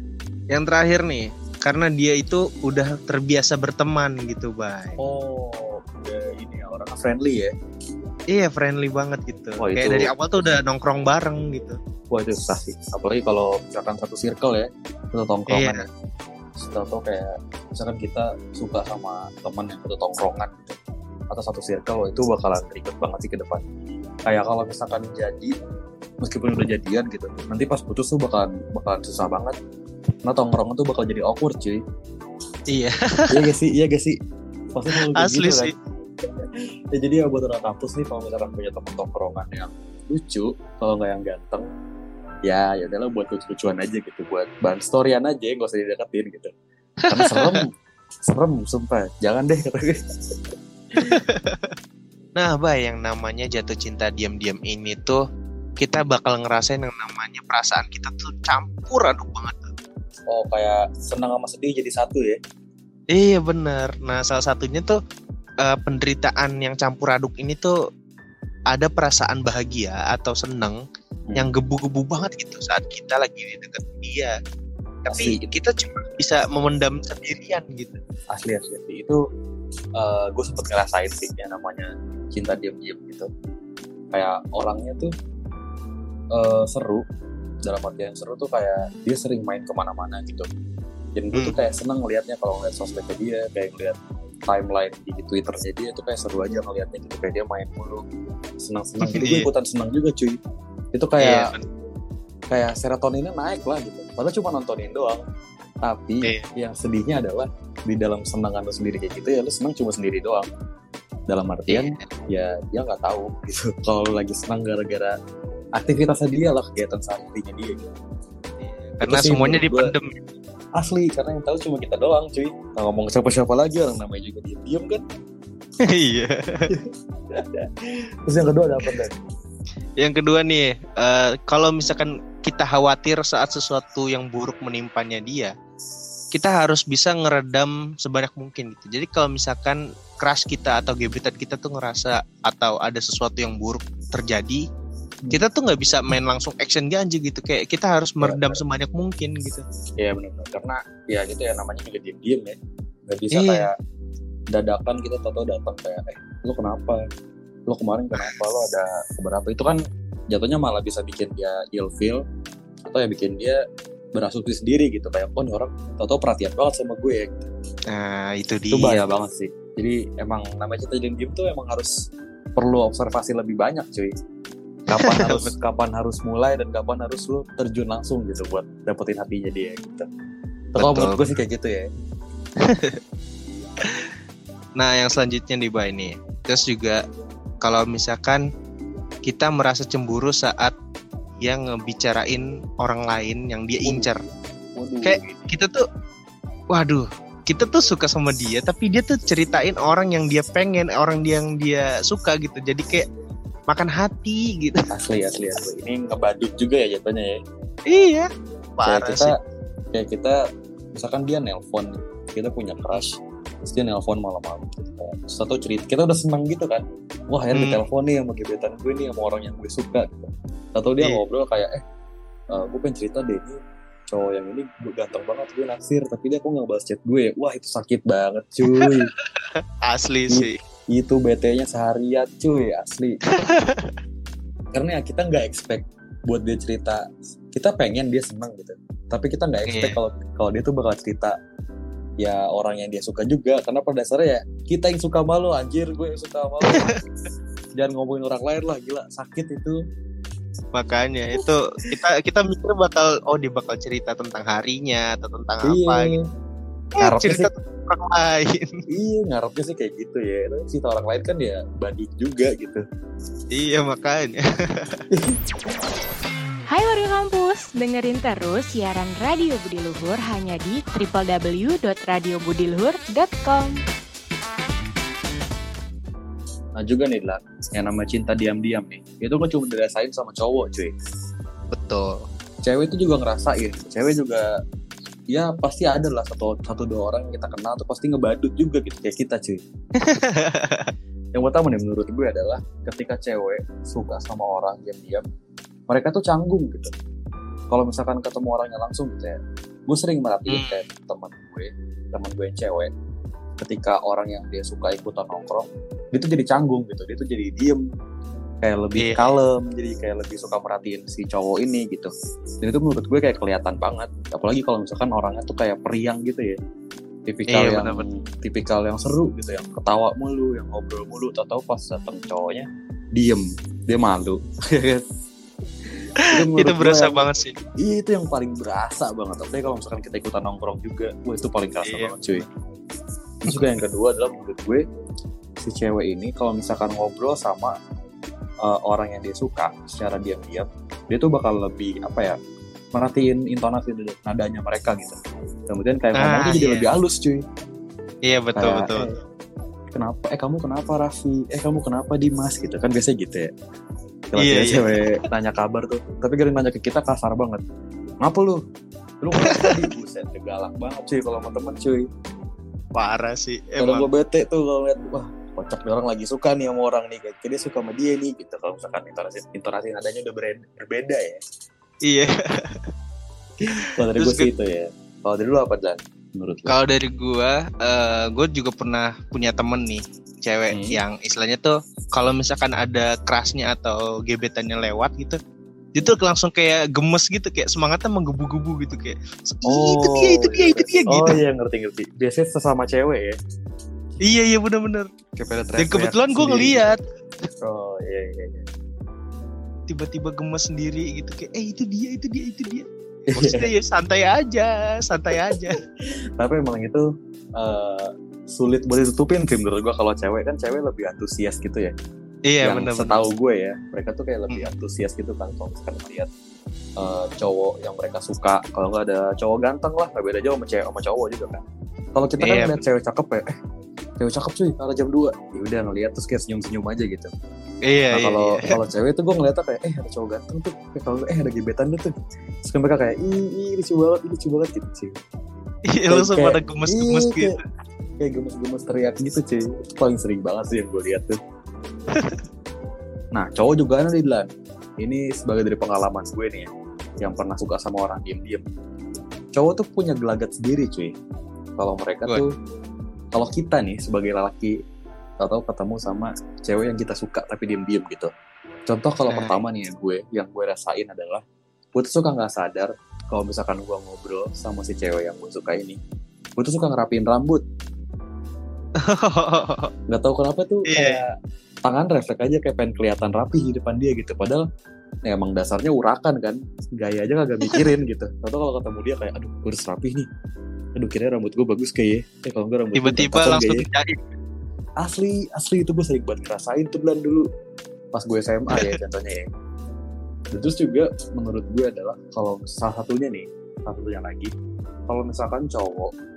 Yang terakhir nih, karena dia itu udah terbiasa berteman gitu, Bay. Oh, udah ini ya, orang friendly ya. Iya, friendly banget gitu. Wah, Kayak itu- dari awal tuh udah nongkrong bareng gitu. Wah itu susah sih. Apalagi kalau misalkan satu circle ya, satu tongkrongan. Iya. ya. Atau kayak misalkan kita suka sama teman yang satu tongkrongan gitu. Atau satu circle, itu bakalan ribet banget sih ke depan. Kayak kalau misalkan jadi, meskipun udah jadian gitu, nanti pas putus tuh bakalan bakalan susah banget. Nah tongkrongan tuh bakal jadi awkward cuy. Iya, Iya gak sih? Iya gak sih? Pasti asli gitu, kan? sih. ya jadi ya buat orang kampus nih kalau misalkan punya teman tongkrongan yang lucu kalau nggak yang ganteng ya ya udahlah buat lucu-lucuan aja gitu buat bahan storyan aja nggak usah dideketin gitu karena serem serem sumpah jangan deh Nah, Bay, yang namanya jatuh cinta diam-diam ini tuh kita bakal ngerasain yang namanya perasaan kita tuh campur aduk banget. oh kayak senang sama sedih jadi satu ya Iya bener. Nah salah satunya tuh eh, penderitaan yang campur aduk ini tuh ada perasaan bahagia atau seneng Hmm. yang gebu-gebu banget gitu saat kita lagi di dekat dia. Tapi Asli. kita cuma bisa memendam sendirian gitu. asli asli asli. itu gue sempet ngerasain sih yang namanya cinta diam-diam gitu kayak orangnya tuh eh, seru dalam artian seru tuh kayak dia sering main ke mana-mana gitu. Dan gue tuh Hmm. kayak seneng ngelihatnya kalau ngeliat sosmednya dia kayak ngeliat timeline di twitternya dia tuh kayak seru aja ngelihatnya gitu kayak dia main mulu. Senang-senang gitu. Gue Iya. ikutan senang juga cuy. Itu Iya, kayak kayak serotoninnya naik lah gitu. Padahal cuma nontonin doang. Tapi Iya. yang sedihnya adalah di dalam senangan lu sendiri kayak gitu ya lu senang cuma sendiri doang. Dalam artian ya dia nggak tahu gitu. Kalau lagi senang gara-gara aktivitasnya dia lah kegiatan sehari-harinya dia gitu. karena Itu sih semuanya dipendem. asli karena yang tahu cuma kita doang cuy nggak ngomong ke siapa-siapa lagi orang namanya juga diem diem kan Iya. terus yang kedua ada apa dan Yang kedua nih, eh, kalau misalkan kita khawatir saat sesuatu yang buruk menimpanya dia, kita harus bisa ngeredam sebanyak mungkin gitu. Jadi kalau misalkan crush kita atau gebetan kita tuh ngerasa atau ada sesuatu yang buruk terjadi, kita tuh nggak bisa main langsung action ganja gitu. Kayak kita harus meredam sebanyak mungkin gitu. Iya benar-benar karena ya gitu ya namanya juga diem-diem ya. Nggak bisa Iya. kayak dadakan kita tahu datang kayak eh lu kenapa? Lu kemarin kenapa? Lu ada keberapa? Itu kan jatuhnya malah bisa bikin dia ilfeel atau ya bikin dia berasumsi sendiri gitu. Kayak oh ini orang tau-tau perhatian banget sama gue. Ya nah itu dia. itu bahaya banget sih. Jadi emang namanya cinta diem-diem tuh emang harus perlu observasi lebih banyak cuy kapan harus kapan harus mulai dan kapan harus lu terjun langsung gitu buat dapetin hatinya dia gitu kalau menurut gue sih kayak gitu ya Nah, yang selanjutnya nih, Bay nih. Terus juga kalau misalkan kita merasa cemburu saat dia ngebicarain orang lain yang dia incer. Waduh. Kayak kita tuh waduh, kita tuh suka sama dia tapi dia tuh ceritain orang yang dia pengen, orang yang dia suka gitu. Jadi kayak makan hati gitu. asli asli asli ini ngebadut juga ya jatuhnya ya iya. kayak Parah kita sih. kayak kita misalkan dia nelpon kita punya crush terus dia nelpon malam-malam gitu atau cerita kita udah seneng gitu kan wah akhirnya Hmm. ditelepon nih sama gebetan gue nih sama orang yang gue suka gitu. atau dia Iya. ngobrol kayak eh eh, gue pengen cerita deh ini cowok yang ini gue ganteng banget gue naksir tapi dia kok nggak balas chat gue wah itu sakit banget cuy Asli Iya. sih. Itu BT-nya seharian cuy asli. Karena ya kita nggak expect buat dia cerita kita pengen dia senang gitu. Tapi kita nggak expect Iya. kalau kalau dia tuh bakal cerita ya orang yang dia suka juga. Karena pada dasarnya ya kita yang suka malu anjir gue yang suka malu jangan ngomongin orang lain lah gila sakit itu. Makanya itu kita kita mikir bakal oh dia bakal cerita tentang harinya atau tentang apa iya. gitu. Eh, cerita sih- orang lain. iya ngarepnya sih kayak gitu ya tapi cerita orang lain kan ya badut juga gitu iya makanya. Hai warga kampus, dengerin terus siaran Radio Budi Luhur hanya di www.radiobudiluhur.com. nah juga nih lah yang nama cinta diam-diam nih itu kan cuma dirasain sama cowok cuy Betul. cewek itu juga ngerasain cewek juga ya pasti ada lah satu satu dua orang yang kita kenal tuh pasti ngebadut juga gitu kayak kita cuy. Yang pertama nih menurut gue adalah ketika cewek suka sama orang diam-diam mereka tuh canggung gitu. Kalau misalkan ketemu orangnya langsung gitu ya gue sering merhatiin Hmm. kayak teman gue teman gue yang cewek ketika orang yang dia suka ikutan nongkrong dia tuh jadi canggung gitu dia tuh jadi diem kayak lebih Iya. kalem jadi kayak lebih suka merhatiin si cowok ini gitu dan itu menurut gue kayak kelihatan banget apalagi kalau misalkan orangnya tuh kayak periang gitu ya tipikal Iya, yang bener-bener. tipikal yang seru gitu yang ketawa mulu yang ngobrol mulu tahu pas datang cowoknya diem dia malu menurut itu berasa gue- banget sih. Iya itu yang paling berasa banget. Tapi kalau misalkan kita ikutan nongkrong juga, wah itu paling kerasa Iya. banget cuy. Terus juga yang kedua adalah menurut gue si cewek ini kalau misalkan ngobrol sama uh, orang yang dia suka secara diam-diam, dia tuh bakal lebih apa ya merhatiin intonasi dan nadanya mereka gitu. Kemudian kayak Ah, ngomong tuh jadi iya. lebih halus cuy. Iya betul Kayak, betul. "Eh, kenapa? Eh kamu kenapa Raffi? Eh kamu kenapa Dimas gitu kan biasanya gitu ya. Kalau Iya, iya. cewek nanya kabar tuh, tapi gara nanya ke kita kasar banget. Ngapa lu? Lu tadi? Buset, galak banget cuy kalau sama temen cuy. Parah sih. Kalau gue bete tuh kalau liat, wah kocak nih orang lagi suka nih sama orang nih. Kayak dia suka sama dia nih gitu. Kalau misalkan intonasi, intonasi nadanya udah berbeda ya. Iya. Kalau dari gue sih itu ya. Kalau dari lu apa Dan? Menurut? Kalau dari gua, eh gue juga pernah punya temen nih, cewek Hmm. yang istilahnya tuh kalau misalkan ada kerasnya atau gebetannya lewat gitu, dia tuh langsung kayak gemes gitu, kayak semangatnya menggebu-gebu gitu kayak, "Ih, itu dia, itu dia, itu dia Oh gitu. iya ngerti-ngerti. Biasanya sesama cewek ya. Iya iya bener-bener. Pada Dan kebetulan gue ngeliat Oh iya iya iya. tiba-tiba gemes sendiri gitu kayak, eh itu dia, itu dia, itu dia. Maksudnya ya santai aja, santai aja. tapi emang itu eh, sulit buat ditutupin sih menurut gua kalau cewek kan cewek lebih antusias gitu ya Iya bener-bener. setahu gue ya mereka tuh kayak lebih antusias gitu kan kalau misalkan melihat eh, cowok yang mereka suka kalau nggak ada cowok ganteng lah nggak beda jauh sama cewek sama cowok juga kan kalau kita kan Iya, ngeliat cewek cakep ya eh cewek cakep cuy kalau jam 2 ya udah ngeliat terus kayak senyum-senyum aja gitu Iya nah iya. kalau iya. kalau cewek tuh gue ngeliatnya kayak eh ada cowok ganteng tuh Eh, kalau eh ada gebetan dia tuh terus kan mereka kayak ih ih lucu banget lucu banget gitu sih Iya lu kayak- pada gemes-gemes Iya, gitu. kayak- kayak gemes-gemes teriak gitu cuy itu paling sering banget sih yang gue lihat tuh nah cowok juga ada di Dilan ini sebagai dari pengalaman gue nih ya, yang pernah suka sama orang diem-diem. Cowok tuh punya gelagat sendiri cuy. Kalau mereka Gue. tuh, kalau kita nih sebagai lelaki, atau ketemu sama cewek yang kita suka tapi diem-diem gitu. Contoh kalau Nah. pertama nih ya gue, yang gue rasain adalah, gue tuh suka nggak sadar kalau misalkan gue ngobrol sama si cewek yang gue suka ini, gue tuh suka ngerapiin rambut. nggak tahu kenapa tuh Iya. kayak tangan refleks aja kayak pengen kelihatan rapi di depan dia gitu padahal ya emang dasarnya urakan kan gaya aja kagak mikirin gitu atau kalau ketemu dia kayak aduh gue harus rapi nih aduh kira rambut gue bagus kayak eh kalau enggak rambut gue Tiba-tiba langsung dijahit. asli asli itu gue sering banget ngerasain tuh bulan dulu. Pas gue SMA ya contohnya ya. Dan terus juga menurut gue adalah kalau salah satunya nih salah satunya lagi kalau misalkan cowok